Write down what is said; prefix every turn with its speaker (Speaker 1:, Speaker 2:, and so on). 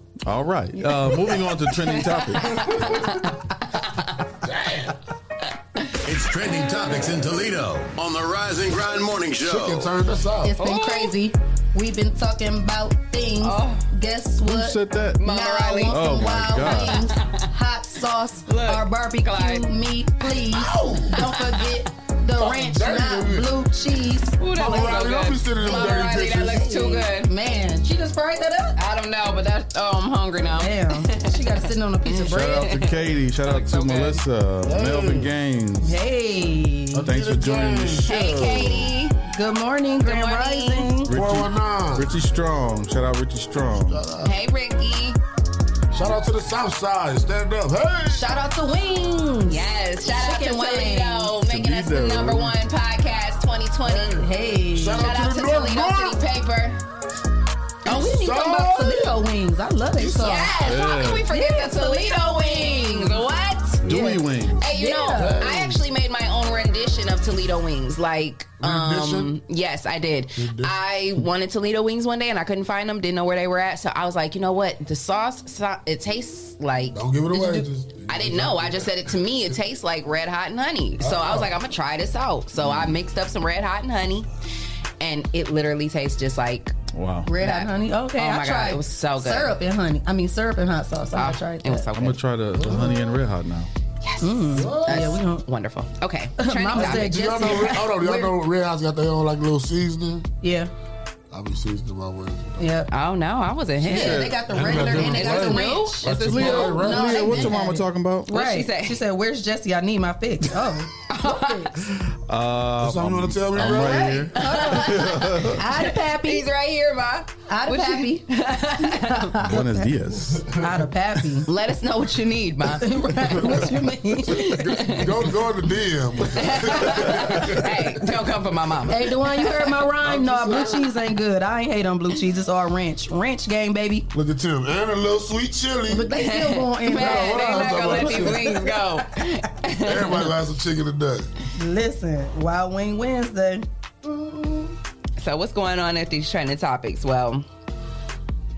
Speaker 1: All right. Uh, moving on to trending topics.
Speaker 2: It's trending topics in Toledo on the Rise and Grind Morning Show.
Speaker 3: Chicken turned us out.
Speaker 4: It's
Speaker 1: Oh.
Speaker 4: been crazy. We've been talking about things. Guess what?
Speaker 1: said that?
Speaker 4: Now
Speaker 1: Mama
Speaker 4: I
Speaker 1: Riley.
Speaker 4: want
Speaker 1: Oh, my
Speaker 4: some wild
Speaker 1: God.
Speaker 4: wings, hot sauce, or barbecue meat, please.
Speaker 1: Oh.
Speaker 4: Don't forget the ranch, not blue cheese.
Speaker 1: Oh,
Speaker 5: Ooh, that Mama looks so Riley, don't good. be sending them Mama dirty Riley, that pictures. looks too good.
Speaker 4: Man, she just fried that up.
Speaker 5: I don't know, but that's oh, I'm hungry now.
Speaker 4: Damn, she got to sit on a piece of
Speaker 1: Shout out to
Speaker 4: bread.
Speaker 1: Katie. Shout out to Melissa. Melvin Gaines.
Speaker 4: Hey.
Speaker 1: Thanks for joining the show.
Speaker 4: Hey, Katie. Good morning, Grand Rising.
Speaker 1: Richie, Richie Strong. Shout out Richie Strong.
Speaker 5: Hey, Ricky.
Speaker 3: Shout out to the South Side. Ah, Stand up. Hey.
Speaker 4: Shout out to Wings.
Speaker 5: Yes, shout out
Speaker 4: Chicken
Speaker 5: to
Speaker 4: wings.
Speaker 5: Toledo, making us the
Speaker 4: Toledo.
Speaker 5: number one podcast 2020.
Speaker 4: Hey,
Speaker 5: shout, out, to, Toledo City Paper.
Speaker 4: Oh, we didn't even talk about Toledo wings. I love it. So
Speaker 5: Yes, how can we forget the Toledo wings? What?
Speaker 1: Dewey Wing.
Speaker 5: Hey, you know,
Speaker 1: Yeah.
Speaker 5: I actually made my own rendition of Toledo wings. Like, um,
Speaker 1: Rendition?
Speaker 5: yes, I did. I wanted Toledo wings one day and I couldn't find them, didn't know where they were at. So I was like, you know what? The sauce, so- it tastes like.
Speaker 3: Don't give it away. Just-
Speaker 5: I didn't know. I just said it to me. It tastes like red hot and honey. So I was like, I'm gonna try this out. So I mixed up some red hot and honey. and it literally tastes just like
Speaker 1: wow.
Speaker 4: Red hot honey. Okay,
Speaker 5: Oh
Speaker 4: I
Speaker 5: my God,
Speaker 4: tried.
Speaker 5: it was so good.
Speaker 4: Syrup and honey. I mean syrup and hot sauce. I tried that.
Speaker 1: I'm gonna try the, the honey and red hot now.
Speaker 5: Yes.
Speaker 4: Oh, yeah, we don't.
Speaker 5: Wonderful. Okay.
Speaker 4: Mama said
Speaker 3: Do y'all
Speaker 4: just
Speaker 3: know, hold on, y'all
Speaker 4: We're-
Speaker 3: know Red House got their own like little seasoning.
Speaker 4: Yeah.
Speaker 3: I be seasoning my wings.
Speaker 4: Yep.
Speaker 5: Oh no, I wasn't here.
Speaker 4: Yeah, they got the regular and they got the
Speaker 1: It's
Speaker 4: ranch.
Speaker 1: a Leah, small- Leah,
Speaker 4: they've
Speaker 1: what
Speaker 4: been
Speaker 1: your mama
Speaker 4: at it.
Speaker 1: talking about?
Speaker 4: Right.
Speaker 1: What'd she
Speaker 4: She said, she said, "Where's Jesse? I need my fix." Oh,
Speaker 1: Uh,
Speaker 3: all you
Speaker 1: I'm-
Speaker 3: wanna tell me,
Speaker 1: I'm
Speaker 3: bro?
Speaker 1: right here.
Speaker 4: out of pappy. He's
Speaker 5: right here, ma.
Speaker 4: Out of
Speaker 5: What
Speaker 4: pappy.
Speaker 1: Buenos dias.
Speaker 4: Out of pappy.
Speaker 5: Let us know what you need, ma.
Speaker 4: what you mean?
Speaker 3: go go to DM.
Speaker 5: hey, don't come for my mama.
Speaker 4: Hey, Dewan, you heard my rhyme? No, blue cheese ain't good. I ain't hate on blue cheese. It's all ranch. Ranch game, baby.
Speaker 3: Look at Tim and a little sweet chili.
Speaker 4: But they still going in.
Speaker 5: Man,
Speaker 3: Hold
Speaker 5: they
Speaker 3: on,
Speaker 5: not
Speaker 3: hold
Speaker 5: gonna
Speaker 3: on,
Speaker 5: let
Speaker 3: hold
Speaker 5: these
Speaker 3: on.
Speaker 5: wings go.
Speaker 3: Everybody got some chicken and duck.
Speaker 4: Listen, Wild Wing Wednesday.
Speaker 5: So what's going on at these trending topics? Well,